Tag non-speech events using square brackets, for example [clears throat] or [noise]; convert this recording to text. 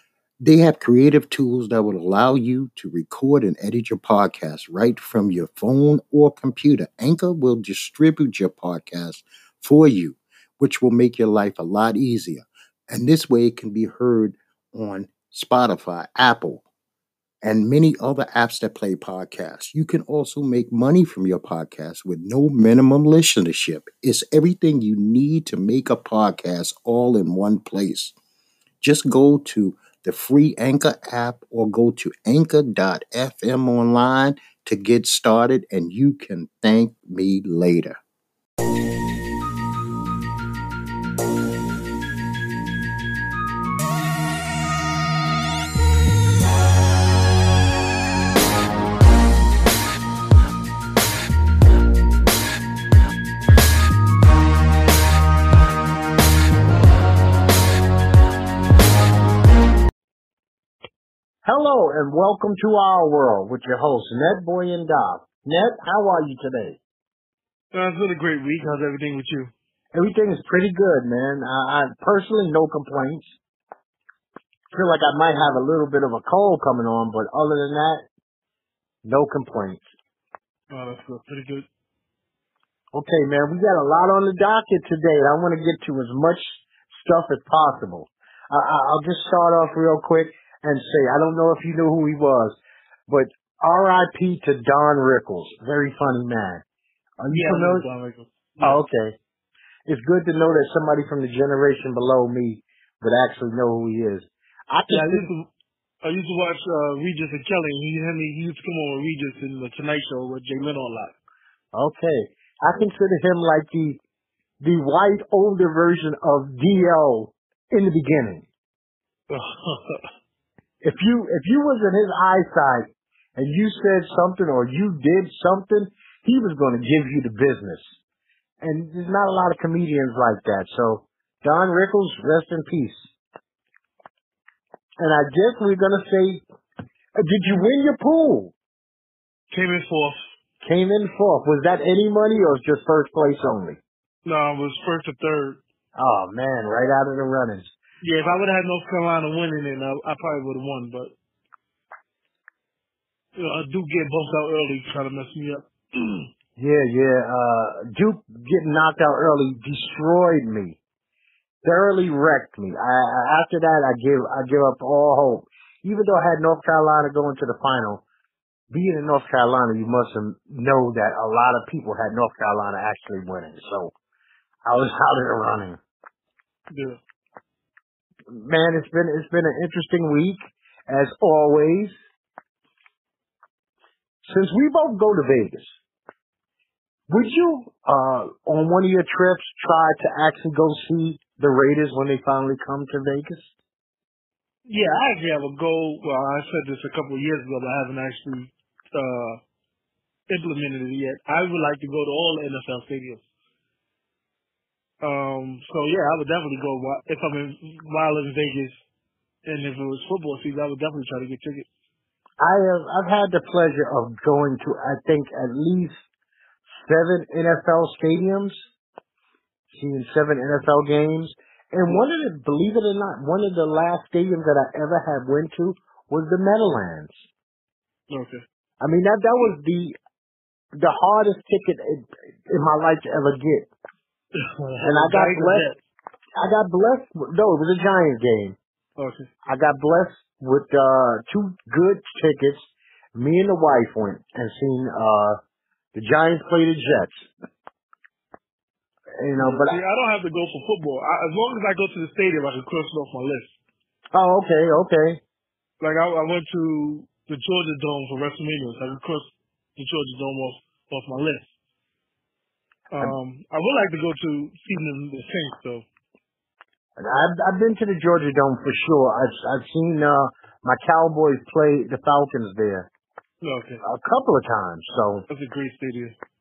They have creative tools that will allow you to record and edit your podcast right from your phone or computer. Anchor will distribute your podcast for you, which will make your life a lot easier. And this way, it can be heard on Spotify, Apple, and many other apps that play podcasts. You can also make money from your podcast with no minimum listenership. It's everything you need to make a podcast all in one place. Just go to the free Anchor app or go to anchor.fm online to get started, and you can thank me later. Hello and welcome to our world with your hosts Netboy and Doc. Net, how are you today? Uh, it's been a great week. How's everything with you? Everything is pretty good, man. I, I personally no complaints. Feel like I might have a little bit of a cold coming on, but other than that, no complaints. Oh, that's good. Pretty good. Okay, man, we got a lot on the docket today. I want to get to as much stuff as possible. I, I, I'll just start off real quick and say, I don't know if you know who he was, but R.I.P. to Don Rickles. Very funny man. Are you Yeah, familiar? Don Rickles. Oh, okay. It's good to know that somebody from the generation below me would actually know who he is. I Yeah, I used to, I used to watch uh, Regis and Kelly. He, he used to come on with Regis in the Tonight Show with Jay Leno a lot. okay. I consider him like the the white older version of DL in the beginning. [laughs] If you if you was in his eyesight and you said something or you did something, he was going to give you the business. And there's not a lot of comedians like that. So Don Rickles, rest in peace. And I guess we're going to say, uh, did you win your pool? Came in fourth. Came in fourth. Was that any money or was just first place only? No, it was first or third. Oh man, right out of the runnings. Yeah, if I would have had North Carolina winning it, I, I probably would have won. But you know, Duke get bumped out early, trying to mess me up. [clears throat] Yeah, yeah. Uh, Duke getting knocked out early destroyed me, thoroughly wrecked me. I, I after that, I give I give up all hope. Even though I had North Carolina going to the final, being in North Carolina, you must know that a lot of people had North Carolina actually winning. So I was [laughs] out of the running. yeah. Man, it's been it's been an interesting week as always. Since we both go to Vegas, would you, uh, on one of your trips, try to actually go see the Raiders when they finally come to Vegas? Yeah, I actually have a goal. Well, I said this a couple of years ago, but I haven't actually uh, implemented it yet. I would like to go to all NFL stadiums. Um, so yeah, I would definitely go if I'm in while in Vegas, and if it was football season, I would definitely try to get tickets. I have, I've had the pleasure of going to, I think, at least seven NFL stadiums, seeing seven NFL games. And one of the, believe it or not, one of the last stadiums that I ever had went to was the Meadowlands. Okay. I mean, that, that was the, the hardest ticket in, in my life to ever get. And I got blessed. I got blessed. with- No, it was a Giants game. Okay. I got blessed with uh two good tickets. Me and the wife went and seen uh the Giants play the Jets. You know, but See, I, I don't have to go for football. I, as long as I go to the stadium, I can cross it off my list. oh okay, okay. Like I, I went to the Georgia Dome for WrestleMania, so I can cross the Georgia Dome off off my list. Um, I would like to go to see the, the Saints though. I've I've been to the Georgia Dome for sure. I've I've seen uh my Cowboys play the Falcons there Okay, a couple of times. So that's a great stadium.